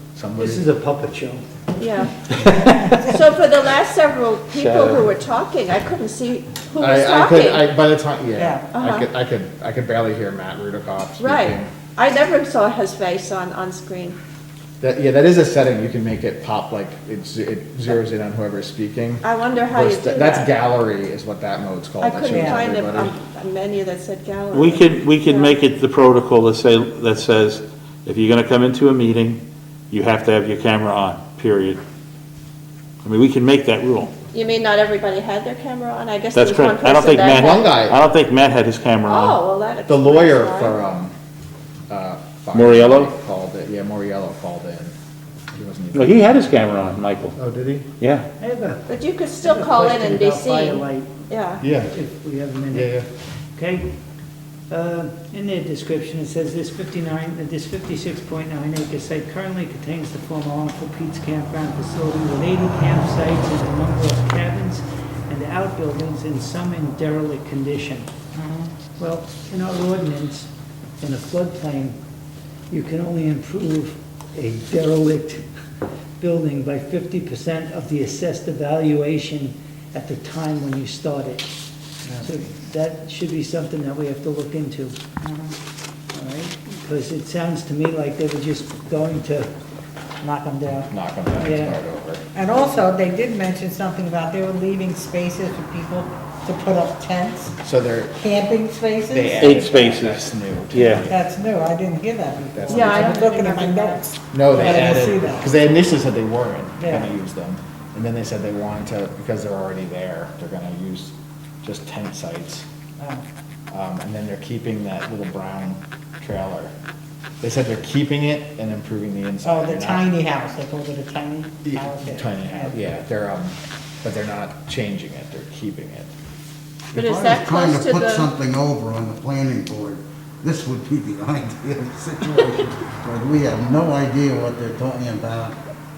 Somebody- This is a puppet show. Yeah. So for the last several people Shadow. who were talking, I couldn't see who was I, I could, talking. I, by the time, yeah, Yeah. I Uh-huh. could, I could, I could barely hear Matt Rudokoff speaking. Right. I never saw his face on, on screen. That, yeah, that is a setting, you can make it pop, like, it z- it zeroes in on whoever's speaking. I wonder how you Versus- do that. That's gallery is what that mode's called. I that couldn't shows find a, everybody. a- a menu that said gallery. We could, we could Yeah. make it the protocol that say, that says, if you're gonna come into a meeting, you have to have your camera on, period. I mean, we can make that rule. You mean not everybody had their camera on? I guess there That's was one correct. I don't person think that. Matt, One had- guy. I don't think Matt had his camera on. Oh, well, that. Uh, The lawyer explains why. for, um, uh. Fox Moriello? Called it, yeah, Moriello called in. He wasn't No, even. he had his camera on, Michael. Oh, did he? Yeah. I have a- But you could I have still a call in question and be about seen, Firelight, yeah. Yeah, If we have a minute. yeah, yeah. Okay, Uh, in their description, it says this 59, that this 56.9 acre site currently contains the former Uncle Pete's campground facility with 80 campsites and a number of cabins and outbuildings in some in derelict condition. Well, in our ordinance, in a floodplain, you can only improve a derelict building by 50% of the assessed evaluation at the time when you start it. So that should be something that we have to look into. All right? Because it sounds to me like they were just going to, Knock them down. Knock on that and Yeah. start over. And also, they did mention something about they were leaving spaces for people to put up tents, So they're, camping spaces. they Eight added that, spaces. that's new. to Yeah. me. That's new, I didn't hear that That's before. Yeah, I don't Looking at my remember that. notes. No, they But I didn't see added, that. because they initially said they weren't gonna Yeah. use them, and then they said they wanted to, because they're already there, they're gonna use just tent sites. Oh. Um, and then they're keeping that little brown trailer. They said they're keeping it and improving the inside. Oh, the They're not- tiny house, they called it a tiny house. Yeah, Tiny house, yeah, they're, um, but they're not changing it, they're keeping it. But is that close to If I was trying to put the, something over on the planning board, this would be the ideal situation. But we have no idea what they're talking about